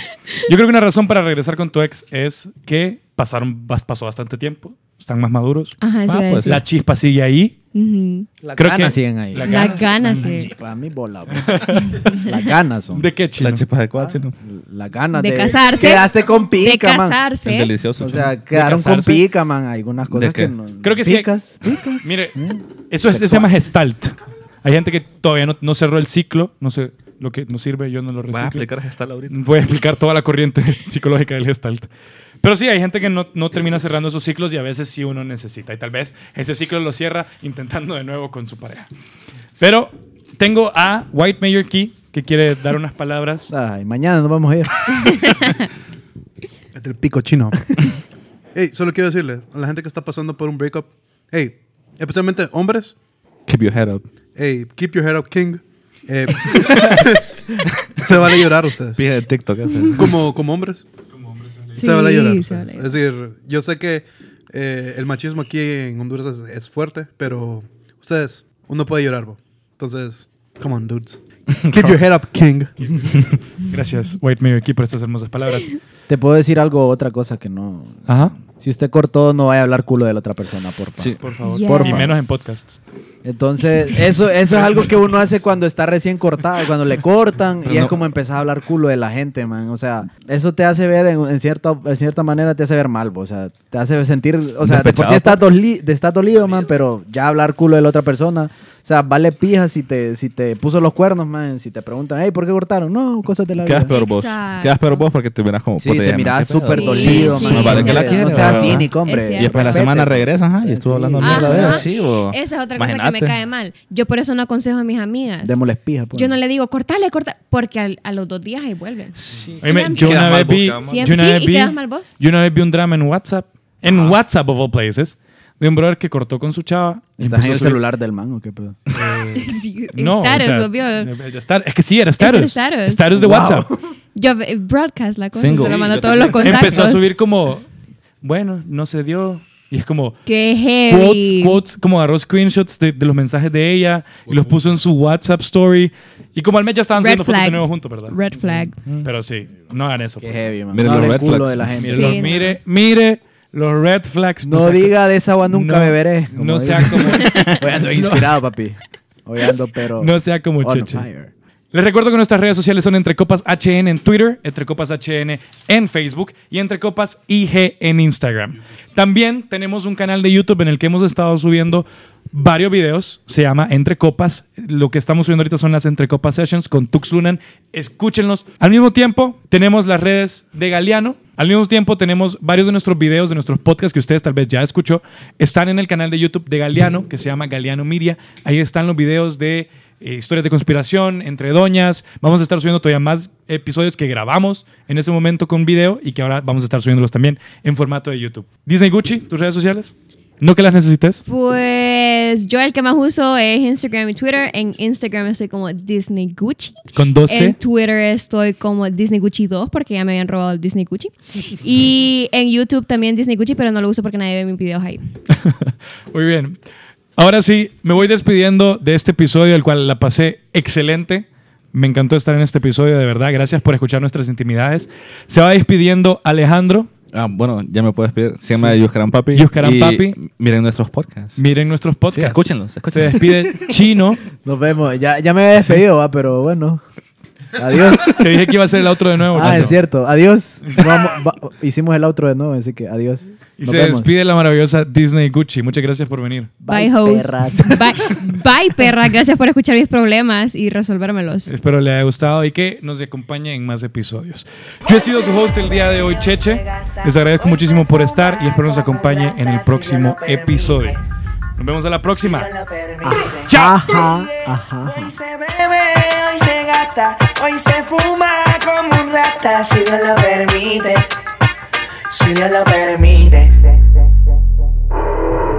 Yo creo que una razón para regresar con tu ex es que pasaron, bas- pasó bastante tiempo, están más maduros. Ajá, eso Ah, iba a pues, decir. La chispa sigue ahí. Ujú. Las Creo ganas que- siguen ahí. la- Las ganas, ganas, sí. Para mí, bola. bro. Las ganas son. ¿De qué chino? La chispa de cuál, chino? Ah, Las ganas De de. casarse. Quedarse con pica, de man. casarse. El delicioso. O chino. sea, quedaron con casarse. pica, man. Algunas cosas ¿De qué? que no. Creo que sí. picas, Picas. Mire, Mm. eso es- se llama gestalt. Hay gente que todavía no, no cerró el ciclo, no sé lo que nos sirve, yo no lo Vas a reciclo. explicar hasta ahorita. Voy a explicar toda la corriente psicológica del gestalt. Pero sí, hay gente que no, no termina cerrando esos ciclos y a veces sí uno necesita. Y tal vez ese ciclo lo cierra intentando de nuevo con su pareja. Pero tengo a White Mayor Key, que quiere dar unas palabras. Ay, mañana nos vamos a ir. El del pico chino. hey, solo quiero decirle a la gente que está pasando por un breakup, hey, especialmente hombres, Keep your head up. hey, keep your head up, king. Eh, se van a llorar ustedes. Pija de TikTok. ese. Como, como hombres, Sí, se van a llorar. se ustedes. vale. Es decir, yo sé que eh, el machismo aquí en Honduras es, es fuerte, pero ustedes, uno puede llorar, bo. Entonces, come on, dudes. Keep your head up, king. Gracias, White Mayor Key, por estas hermosas palabras. Te puedo decir algo, otra cosa que no. Ajá. Si usted cortó, no vaya a hablar culo de la otra persona, por favor. Sí. Por favor. Yes. Y Porfa. menos en podcasts. Entonces, eso, eso es algo que uno hace cuando está recién cortado, cuando le cortan y es como empezar a hablar culo de la gente, man. O sea, eso te hace ver, en, en cierta, en cierta manera, te hace ver mal, bo. o sea, te hace sentir, o sea, de Despechado, por pues. sí estás, doli- de- estás dolido, man, pero ya hablar culo de la otra persona, o sea, vale pija si te, si te puso los cuernos, man, si te preguntan, hey, ¿por qué cortaron? No, cosas de la Quedas vida. peor vos. Exacto. Quedas peor vos porque te miras como Sí, puta, te ya, mirás ¿qué pedo? súper Sí, dolido, sí, man. No, vale que la no quieres, seas ¿verdad? cínico, Es hombre. cierto. Y después la Respétese. semana regresas, ajá, y estuvo hablando Ajá. mierda de él. Sí, bo. Esa es otra cosa que me Imagínate. cae mal. Yo por eso no aconsejo a mis amigas. Démosles pija, pues. Yo no le digo, cortale, corta, porque al- a los dos días ahí vuelven. Oíme, Siempre. yo una Quedas mal vez vos, vi, quedas mal. yo Siempre. una Sí, vez y vi- quedas mal vos. yo una vez vi un drama en WhatsApp, en Ah. WhatsApp of all places, de un brother que cortó con su chava. y ¿Estás en empezó a subir- el celular del man o qué pedo? Sí, en Eh, No, o status, sea, lo vio. eh, star- es que sí, era status. el status. de Wow. WhatsApp. Yo eh, broadcast la cosa, Single. se lo Sí, mando yo todos los contactos. Empezó a subir como, bueno, no se dio. Y es como, Qué quotes, heavy. quotes, como agarró screenshots de, de los mensajes de ella y los puso en su WhatsApp story. Y como al mes ya estaban Red subiendo fotos de flag. nuevo juntos, ¿verdad? Red flag. Pero sí, no hagan eso. Qué pues. heavy, man. Miren No los hablen red culo flags. de la Mire, gente. Sí, los- no. mire, mire los red flags. Pues No sea- diga de esa agua nunca no- beberé. como No dice. sea como... Hoy ando inspirado, papi. Hoy ando, pero. No sea como on Cheche. fire. Les recuerdo que nuestras redes sociales son Entre Copas HN en Twitter, Entre Copas HN en Facebook y Entre Copas IG en Instagram. También tenemos un canal de YouTube en el que hemos estado subiendo varios videos. Se llama Entre Copas. Lo que estamos subiendo ahorita son las Entre Copas Sessions con Tux Lunan. Escúchenlos. Al mismo tiempo, tenemos las redes de Galeano. Al mismo tiempo, tenemos varios de nuestros videos, de nuestros podcasts que ustedes tal vez ya escuchó. Están en el canal de YouTube de Galeano, que se llama Galeano Miria. Ahí están los videos de eh, historias de conspiración, entre doñas. Vamos a estar subiendo todavía más episodios que grabamos en ese momento con video y que ahora vamos a estar subiéndolos también en formato de YouTube. Disney Gucci, tus redes sociales. No que las necesites. Pues yo el que más uso es Instagram y Twitter. En Instagram estoy como Disney Gucci. Con 12. En Twitter estoy como Disney Gucci 2 porque ya me habían robado el Disney Gucci. Y en YouTube también Disney Gucci, pero no lo uso porque nadie ve mis videos ahí. Muy bien. Ahora sí, me voy despidiendo de este episodio, el cual la pasé excelente. Me encantó estar en este episodio, de verdad. Gracias por escuchar nuestras intimidades. Se va despidiendo Alejandro. Ah, bueno, ya me puedes pedir. Se llama Yuscaran Papi. Yuscaran Y Papi. Miren nuestros podcasts. Miren nuestros podcasts. Sí, escúchenlos, Se escúchenlos. despide Chino. Nos vemos. Ya, ya me había despedido, va, pero bueno. Adiós. Te dije que iba a hacer el outro de nuevo. ah, Chino. es cierto. Adiós. No vamos- va- hicimos el outro de nuevo, así que adiós. Y se despide la maravillosa Disney Gucci. Muchas gracias por venir. Bye, hoes. Bye, bye, perra. Gracias por escuchar mis problemas y resolvérmelos. Espero le haya gustado y que nos acompañe en más episodios. Yo he sido su host el día de hoy, Cheche. Les agradezco muchísimo por estar y espero nos acompañe en el próximo episodio. Nos vemos a la próxima. Chao. Ajá, ajá. Hoy se bebe, hoy se gasta, hoy se fuma como un rata, si Dios lo permite, si Dios lo permite.